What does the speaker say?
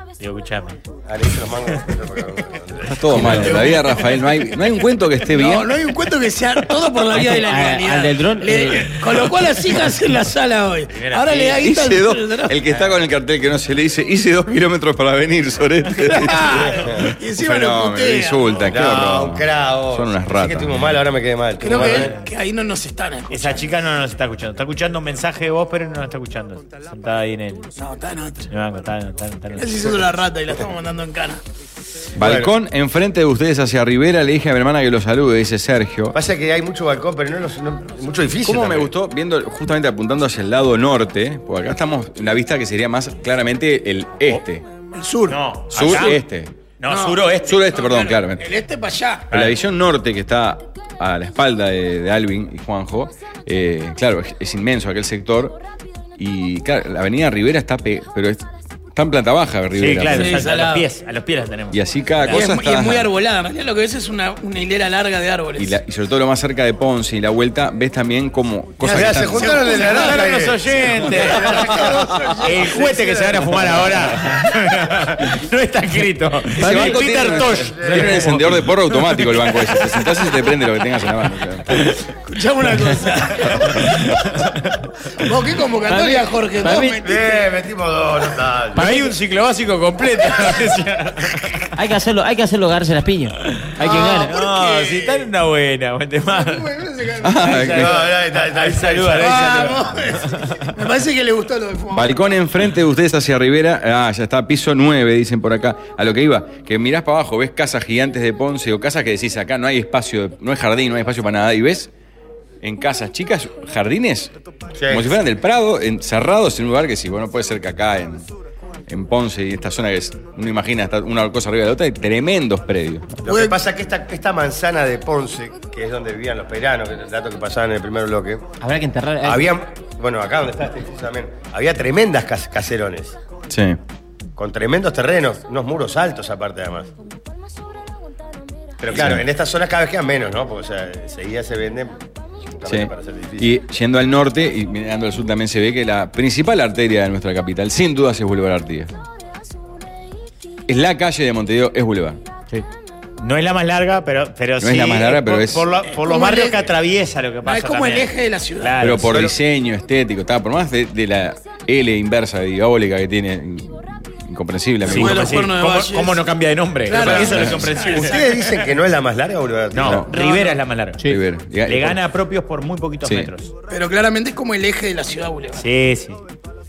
Digo, escuchame. Ah, le hice los mangos. Está todo mal. En la vida de Rafael no hay, no hay un cuento que esté bien. No, no hay un cuento que sea todo por la vía de la Al- al humanidad. del dron, Le- eh. Con lo cual así hijas en la sala hoy. Ahora le da guita al Hice dos, dron. el que está con el cartel que no se le dice, hice dos kilómetros para venir, Sorete. Claro. Y encima lo Fenómeno, putea. insultan, qué No, horror. un cravo. Son unas que ratas. estuvimos mal, ahora me quedé mal. Creo Estuvimos que, mal, que ahí no nos están escuchando. Esa chica no nos está escuchando. Está escuchando un mensaje de vos, pero no nos está escuchando. Sentada ahí en el. No, están otros. No, está, no, está, no, está, no. Él se hizo la la rata y la estamos mandando en cana. Balcón enfrente de ustedes hacia Rivera, le dije a mi hermana que lo salude, dice Sergio. Pasa que hay mucho balcón, pero no, los- no- mucho edificio. ¿Cómo me también. gustó viendo justamente apuntando hacia el lado norte? Porque acá estamos en la vista que sería más claramente el este. El sur. No, Sur acá. este. No, suroeste. Sur este, perdón, El claramente. este para allá. Pero la visión norte que está a la espalda de, de Alvin y Juanjo, eh, claro, es, es inmenso aquel sector. Y claro, la avenida Rivera está, pe- pero es- está en planta baja Rivera. Sí, claro, Sí, exacto, a los salado. pies, a los pies las tenemos. Y así cada Y es, cosa y está... es muy arbolada. En realidad lo que ves es una, una hilera larga de árboles. Y, la- y sobre todo lo más cerca de Ponce y la vuelta, ves también como cosas Mirá, que se están- juntaron en la Claro, nada, los eh. oyentes. El juguete que se van a fumar ahora. No está escrito. Ese El banco tiene Peter un- Tosh. Tiene un encendedor de porro automático el banco ese. Te sentás y te prende lo que tengas en la mano. claro. Escuchame una cosa. Vos qué convocatoria, Jorge. para Vos mí- metiste- Bien, metimos dos, no tal. Para mí un ciclo básico completo. decía. Hay que hacerlo, hay que hacerlo agarrarse las piñas. Hay quien Ah, gana. ¿por No, qué? si está en una buena, buen tema. Ah, No, que- ahí está, ahí está, ahí Ahí está. saluda, ahí saluda. Vamos. Me parece que le gustó lo de fumar. Balcón enfrente de ustedes hacia Rivera. Ah, ya está, piso 9, dicen por acá. A lo que iba, que mirás para abajo, ves casas gigantes de Ponce o casas que decís acá no hay espacio, no hay jardín, no hay espacio para nada. Y ves en casas chicas, jardines, como si fueran del Prado, encerrados en un lugar que sí, bueno, puede ser que acá en, en Ponce y esta zona que es- uno imagina está una cosa arriba de la otra, hay tremendos predios. Lo que pasa es que esta, esta manzana de Ponce, que es donde vivían los peranos, que es el dato que pasaban en el primer bloque, Habrá que enterrar. había, bueno, acá donde está este edificio también, había tremendas cas- caserones, Sí. con tremendos terrenos, unos muros altos aparte además. Pero claro, Sí. en estas zonas cada vez quedan menos, ¿no? Porque o sea, enseguida se venden justamente Sí. para hacer edificios. Y yendo al norte y mirando al sur también se ve que la principal arteria de nuestra capital, sin duda, es Boulevard Artigas. Es la calle de Montevideo, es Boulevard. No es la más larga, pero, pero No sí. es la más larga, pero por, es- Por, la- por los como barrios el- que atraviesa lo que pasa. es como también. el eje de la ciudad. Claro, pero por pero- diseño, estético, está, por más de, de la L inversa diabólica que tiene, in- incomprensible a mi sí, Como gusto. los sí. cuernos de ¿Cómo, Valles. cómo no cambia de nombre? Claro. Eso es lo incomprensible. ¿Ustedes dicen que no es la más larga, Boulevard? No, No. Rivera es la más larga. Rivera. Diga- Le gana a propios por muy poquitos Sí. metros. Pero claramente es como el eje de la ciudad, Boulevard. Sí, sí.